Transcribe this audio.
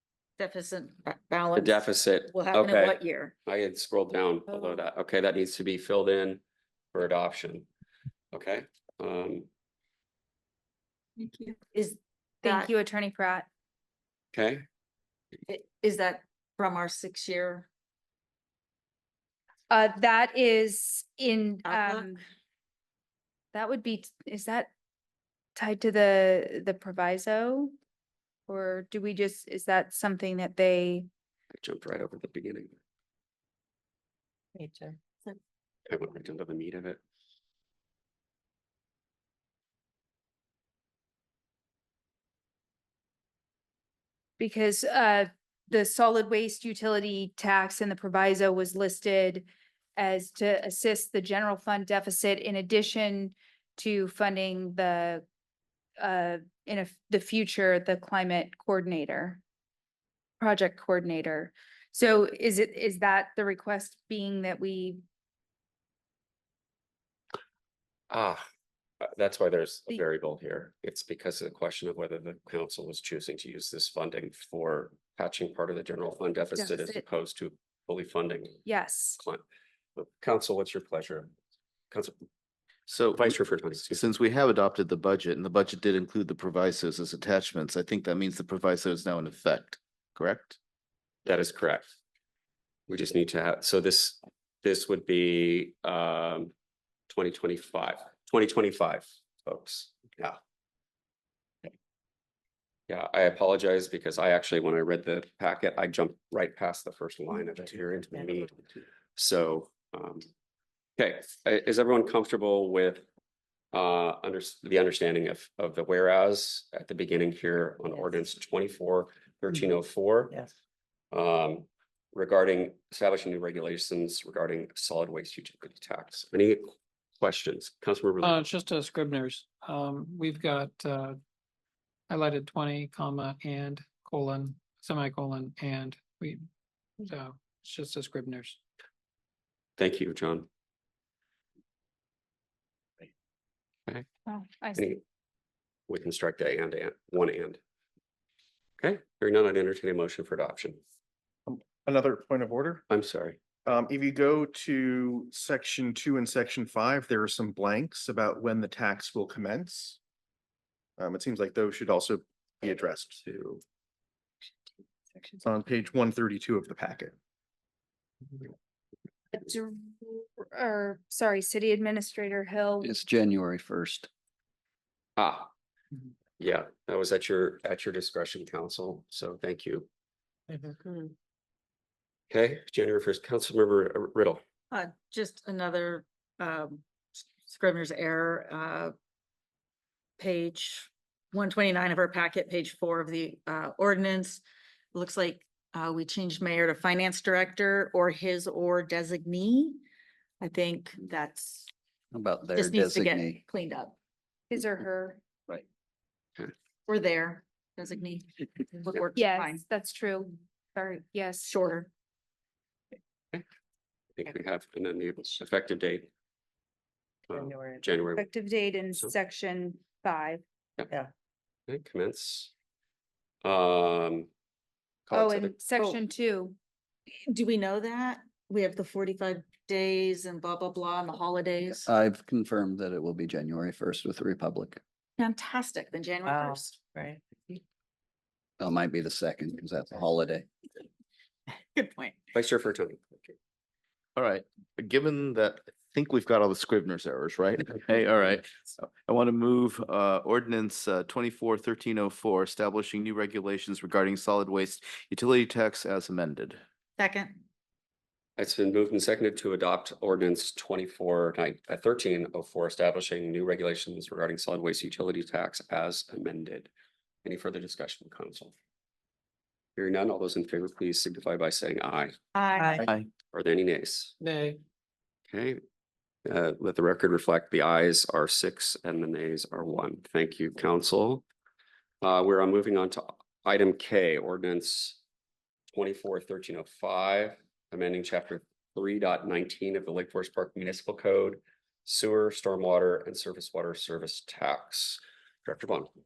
deficit ba- The balance. deficit, Will happen in okay. what year? I had scrolled down below Oh. that. Okay, that needs to be filled in for adoption. Okay, um, Thank you. Is Thank that, you, Attorney Pratt. okay, i- is that from our six-year Uh, that is in, outlook? um, that would be, t- is that tied to the, the proviso? Or do we just, is that something that they, I jumped right over the beginning. Me too. I went right into the meat of it. because, uh, the solid waste utility tax and the proviso was listed as to assist the general fund deficit in addition to funding the, uh, in a f- the future, the climate coordinator, project coordinator. So is it, is that the request being that we Ah, uh, that's why there's a The- variable here. It's because of the question of whether the council was choosing to use this funding for patching part of the general fund deficit as Deficit. opposed to fully funding. Yes, cli- But Council, what's your pleasure? Council, So Vice Chair we- Furtado, excuse me. since we have adopted the budget and the budget did include the provisos as attachments, I think that means the proviso is now in effect, correct? That is correct. We just need to have, so this, this would be um 2025, 2025, folks, yeah. Yeah, I apologize because I actually, when I read the packet, I jumped right past the first line of it here into the meat. So um, okay, i- is everyone comfortable with uh under the understanding of of the whereas at the beginning here on Yes. ordinance twenty-four thirteen oh four? Yes. um, regarding establishing new regulations regarding solid waste utility tax. Any questions? Councilmember, Uh, Lee? it's just a Scribner's. Um, we've got, uh, highlighted twenty comma and colon, semicolon, and we, so it's just a Scribner's. thank you, John. Oh, I see. Any? We can strike the and, and, one and. Okay, hearing none, I'd entertain a motion for adoption. Another point of order. I'm sorry. Um, if you go to section two and section five, there are some blanks about when the tax will commence. Um, it seems like those should also be addressed to. It's on page one thirty-two of the packet. Dir- Or, sorry, City Administrator Hill. It's January first. Ah. Yeah, that was at your, at your discretion, council. So thank you. Mm-hmm. Okay, January first, Councilmember uh, Riddle. Uh, just another, um, s- scrivener's error, uh, page one twenty-nine of our packet, page four of the, uh, ordinance. Looks like, uh, we changed mayor to finance director or his or designee. I think that's, About their just needs to designee. get cleaned up. His or her. We're there, designee. would work Yes, fine. that's true. Sorry, yes. Shorter. I think we have an enabled effective date. uh, January. January Effective date in So- section five. Okay, commence. Um. Oh, call it to and the- section two. Do we know that? We have the forty-five days and blah, blah, blah, and the holidays. I've confirmed that it will be January first with the Republic. Fantastic, then January Wow. first. Right. Well, It might be the second because that's a holiday. Good point. Oh, Vice Chair Furtone. All right, given that, I think we've got all the Scrivener's errors, right? Okay, all right. I want to move uh ordinance uh twenty-four thirteen oh four, establishing new regulations regarding solid waste utility tax as amended. Second, It's been moved and seconded to adopt ordinance twenty-four nine, thirteen oh four, establishing new regulations regarding solid waste utility tax as amended. Any further discussion, council? Hearing none, all those in favor, please signify by saying aye. aye. Aye. Are there any nays? Nay, Okay. Uh, let the record reflect the ayes are six and the nays are one. Thank you, council. Uh, we're uh, moving on to item K, ordinance twenty-four thirteen oh five, amending chapter three dot nineteen of the Lake Forest Park Municipal Code, sewer, stormwater, and surface water service tax. Director Bond.